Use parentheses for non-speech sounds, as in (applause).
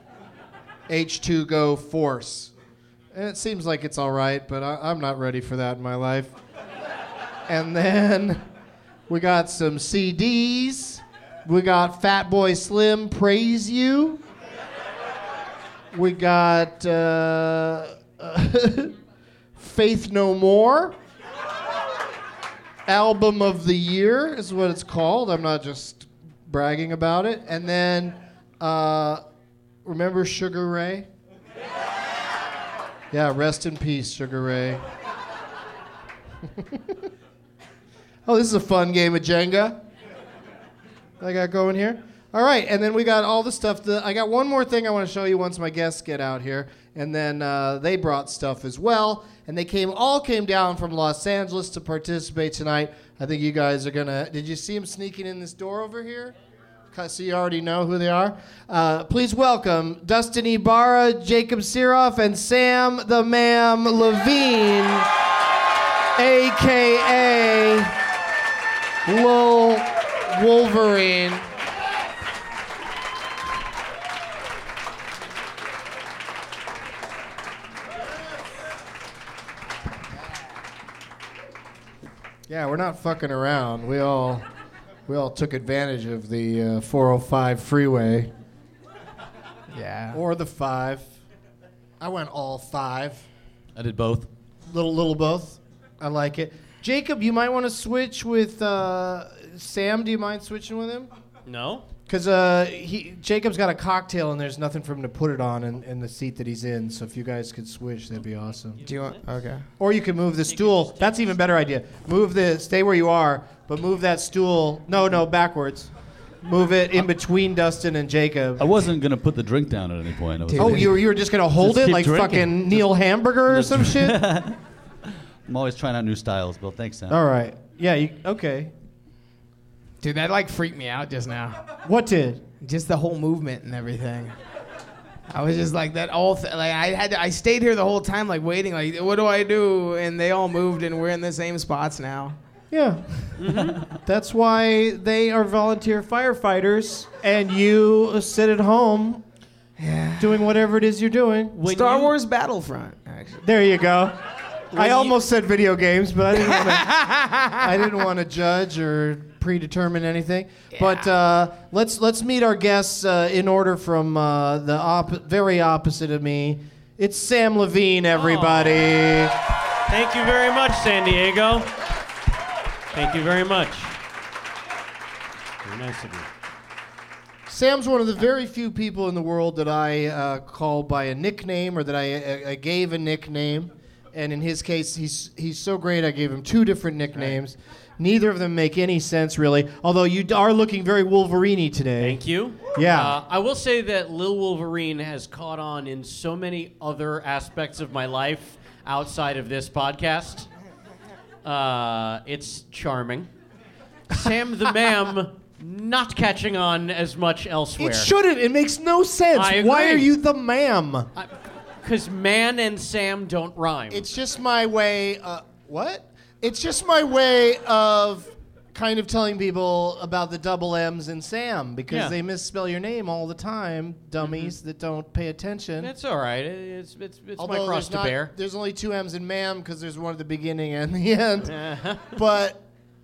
H2Go Force. And it seems like it's all right, but I, I'm not ready for that in my life. and then we got some CDs. We got Fat Boy Slim Praise You. We got uh, (laughs) Faith No More. Album of the Year is what it's called. I'm not just bragging about it. And then, uh, remember Sugar Ray? Yeah, rest in peace, Sugar Ray. (laughs) oh, this is a fun game of Jenga. I got going here. All right, and then we got all the stuff. That, I got one more thing I want to show you once my guests get out here, and then uh, they brought stuff as well, and they came all came down from Los Angeles to participate tonight. I think you guys are gonna. Did you see them sneaking in this door over here? 'Cause- So you already know who they are. Uh, please welcome Dustin Ibarra, Jacob Siroff, and Sam the Ma'am Levine, aka Lil Wolverine. Yeah, we're not fucking around. We all, we all took advantage of the uh, 405 freeway Yeah. or the five. I went all five, I did both. little little both. I like it. Jacob, you might want to switch with uh, Sam. Do you mind switching with him? No? Because uh, he Jacob's got a cocktail and there's nothing for him to put it on in, in the seat that he's in. So if you guys could switch, that'd be awesome. Do you want? Okay. Or you could move the stool. That's even better idea. Move the stay where you are, but move that stool. No, no, backwards. Move it in between Dustin and Jacob. I wasn't gonna put the drink down at any point. I was Oh, you were, you were just gonna hold Just it keep like drinking. fucking Neil Hamburger (laughs) or some shit. I'm always trying out new styles, Bill. Thanks, Sam. All right. Yeah. You, okay. Dude, that like freaked me out just now. What did? Just the whole movement and everything. I was just like that all th- like I had to, I stayed here the whole time like waiting like what do I do and they all moved and we're in the same spots now. Yeah. That's why they are volunteer firefighters, and you sit at home, doing whatever it is you're doing. Star Wars Battlefront actually. There you go. I you- almost said video games, but I didn't want to. I didn't want to judge or predetermine anything. But uh, let's let's meet our guests uh, in order from uh, the op- very opposite of me. It's Sam Levine, everybody. Thank you very much, San Diego. Thank you very much. Very nice of you. Sam's one of the very few people in the world that I uh, call by a nickname or that I, I, I gave a nickname. And in his case, he's, he's so great, I gave him two different nicknames. Neither of them make any sense, really. Although you d- are looking very Wolverine today. Thank you. Yeah. Uh, I will say that Lil Wolverine has caught on in so many other aspects of my life outside of this podcast. Uh, it's charming. (laughs) Sam the Ma'am not catching on as much elsewhere. It shouldn't. It makes no sense. I Why are agree. you the ma'am? Because man and Sam don't rhyme. It's just my way. Uh, what? It's just my way of kind of telling people about the double M's in Sam because Yeah. they misspell your name all the time, dummies that don't pay attention. It's all right. It's, it's, it's my Although cross there's to not- bear. There's only two M's in ma'am because there's one at the beginning and the end. (laughs) but